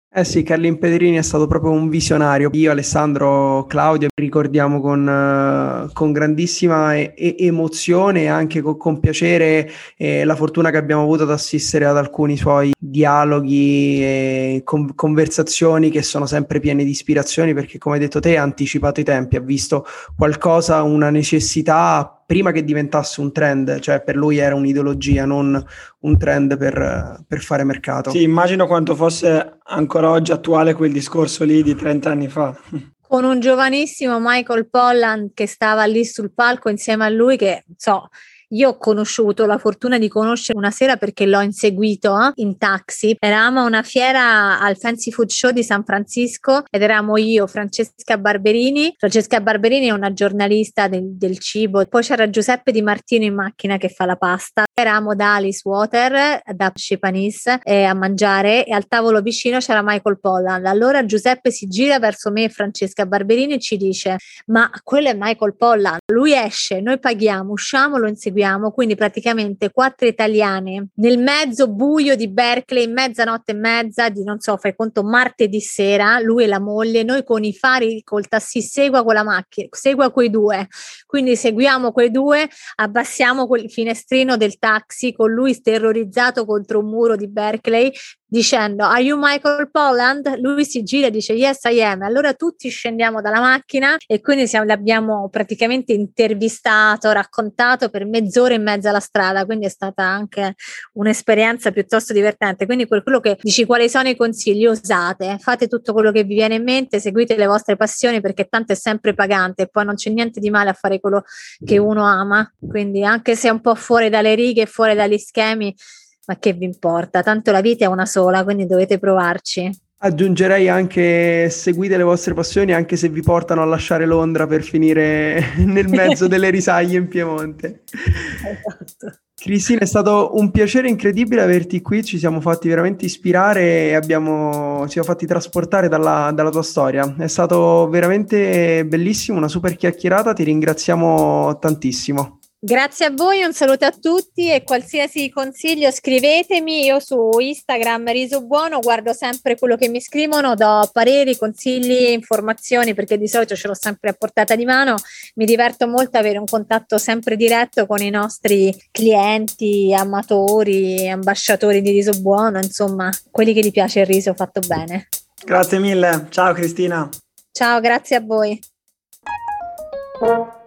Eh sì, Carlin Pedrini è stato proprio un visionario. Io, Alessandro, Claudio ricordiamo con, uh, con grandissima e- e- emozione e anche con, con piacere eh, la fortuna che abbiamo avuto ad assistere ad alcuni suoi dialoghi e con- conversazioni che sono sempre piene di ispirazioni perché, come hai detto te, ha anticipato i tempi, ha visto qualcosa, una necessità prima che diventasse un trend, cioè per lui era un'ideologia, non un trend per, per, fare mercato. Sì, immagino quanto fosse ancora oggi attuale quel discorso lì di 30 anni fa. Con un giovanissimo Michael Pollan che stava lì sul palco insieme a lui, che so, io ho conosciuto la fortuna di conoscere una sera perché l'ho inseguito eh, in taxi. Eravamo a una fiera al Fancy Food Show di San Francisco ed eravamo io, Francesca Barberini. Francesca Barberini è una giornalista del, del cibo. Poi c'era Giuseppe Di Martino in macchina che fa la pasta. Eravamo da Alice Water, da Cepanis eh, a mangiare e al tavolo vicino c'era Michael Pollan. Allora Giuseppe si gira verso me e Francesca Barberini e ci dice: Ma quello è Michael Pollan. Lui esce, noi paghiamo, usciamo, lo inseguiamo seguiamo, quindi praticamente quattro italiane nel mezzo buio di Berkeley, mezzanotte e mezza di non so, fai conto martedì sera, lui e la moglie, noi con i fari col tassi segua quella macchina, segua quei due. Quindi seguiamo quei due, abbassiamo quel finestrino del taxi con lui terrorizzato contro un muro di Berkeley dicendo Are you Michael Polland? Lui si gira e dice Yes, I am. Allora tutti scendiamo dalla macchina e quindi siamo, l'abbiamo praticamente intervistato, raccontato per mezz'ora in mezzo alla strada. Quindi è stata anche un'esperienza piuttosto divertente. Quindi per quello che dici, quali sono i consigli? Usate, fate tutto quello che vi viene in mente, seguite le vostre passioni perché tanto è sempre pagante e poi non c'è niente di male a fare quello che uno ama. Quindi anche se è un po' fuori dalle righe, fuori dagli schemi ma che vi importa? Tanto la vita è una sola, quindi dovete provarci. Aggiungerei anche seguite le vostre passioni anche se vi portano a lasciare Londra per finire nel mezzo delle risaglie in Piemonte. Esatto. Cristina, è stato un piacere incredibile averti qui, ci siamo fatti veramente ispirare e abbiamo, ci siamo fatti trasportare dalla, dalla tua storia. È stato veramente bellissimo, una super chiacchierata, ti ringraziamo tantissimo. Grazie a voi, un saluto a tutti e qualsiasi consiglio scrivetemi, io su Instagram Riso Buono guardo sempre quello che mi scrivono, do pareri, consigli, informazioni perché di solito ce l'ho sempre a portata di mano, mi diverto molto avere un contatto sempre diretto con i nostri clienti, amatori, ambasciatori di Riso Buono, insomma quelli che gli piace il riso fatto bene. Grazie mille, ciao Cristina. Ciao, grazie a voi.